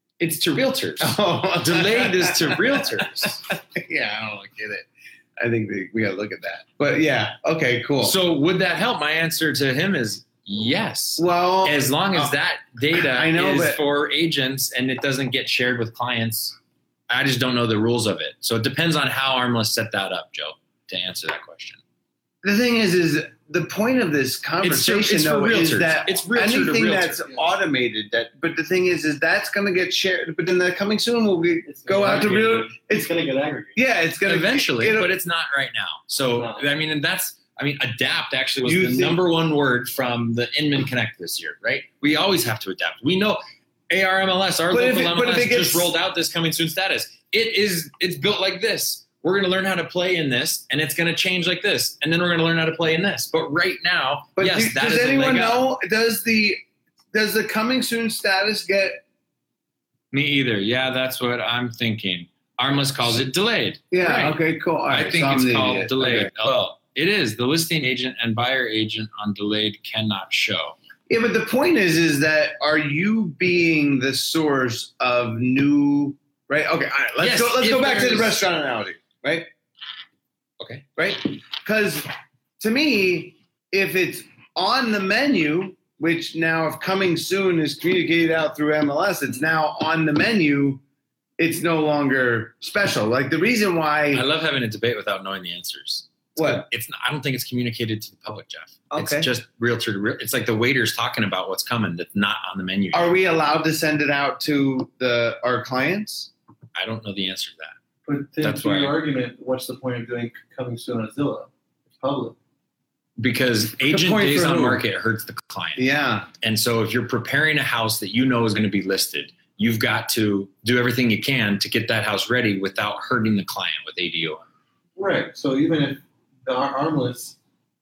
It's to realtors. Oh, delayed is to realtors. yeah, I don't get it. I think we, we gotta look at that. But yeah, okay, cool. So would that help? My answer to him is yes. well, As long as Oh. that data I know, is but- for agents and it doesn't get shared with clients, I just don't know the rules of it. So it depends on how Armless set that up, Joe, to answer that question. the thing is, is the point of this It's, conversation it's for though is realtors. that it's realtor to anything realtor. that's automated that but the thing is is that's going to get shared but then the coming soon will be, It's go out to real aggregated. It's gonna get aggregated. yeah it's going to eventually, it'll- but it's not right now. So No. I mean, and that's I mean, adapt actually was You the think- number one word from the Inman Connect this year, right? We always have to adapt. We know ARMLS, our But if local it- but if MLS, it gets- just rolled out this coming soon status. It is it's built like this. We're going to learn how to play in this, and it's going to change like this, and then we're going to learn how to play in this. But right now, But yes, do- that does is a leg anyone up. know? Does the does the coming soon status get? Me either. Yeah, that's what I'm thinking. Armless calls it delayed. Yeah. Right. Okay. Cool. All right, I think so I'm it's the called idiot. delayed. Okay. Oh, it is. The listing agent and buyer agent on delayed cannot show. Yeah, but the point is, is that are you being the source of new? Right. Okay. All right. Let's Yes, go. Let's if go back to the there's- restaurant analogy. Right. Okay. Right. Because to me, if it's on the menu, which now if coming soon is communicated out through MLS, it's now on the menu. It's no longer special. Like the reason why. I love having a debate without knowing the answers. what? It's not, I don't think it's communicated to the public, Jeff. Okay. It's just realtor to real. It's like the waiters talking about what's coming that's not on the menu. Are we allowed to send it out to the our clients? I don't know the answer to that. But to, That's to why- your argument, what's the point of doing coming soon on Zillow? It's public. Because agent point days for on who? market hurts the client. Yeah. And so if you're preparing a house that you know is going to be listed, you've got to do everything you can to get that house ready without hurting the client with ADO. Right. So even if the ar- armless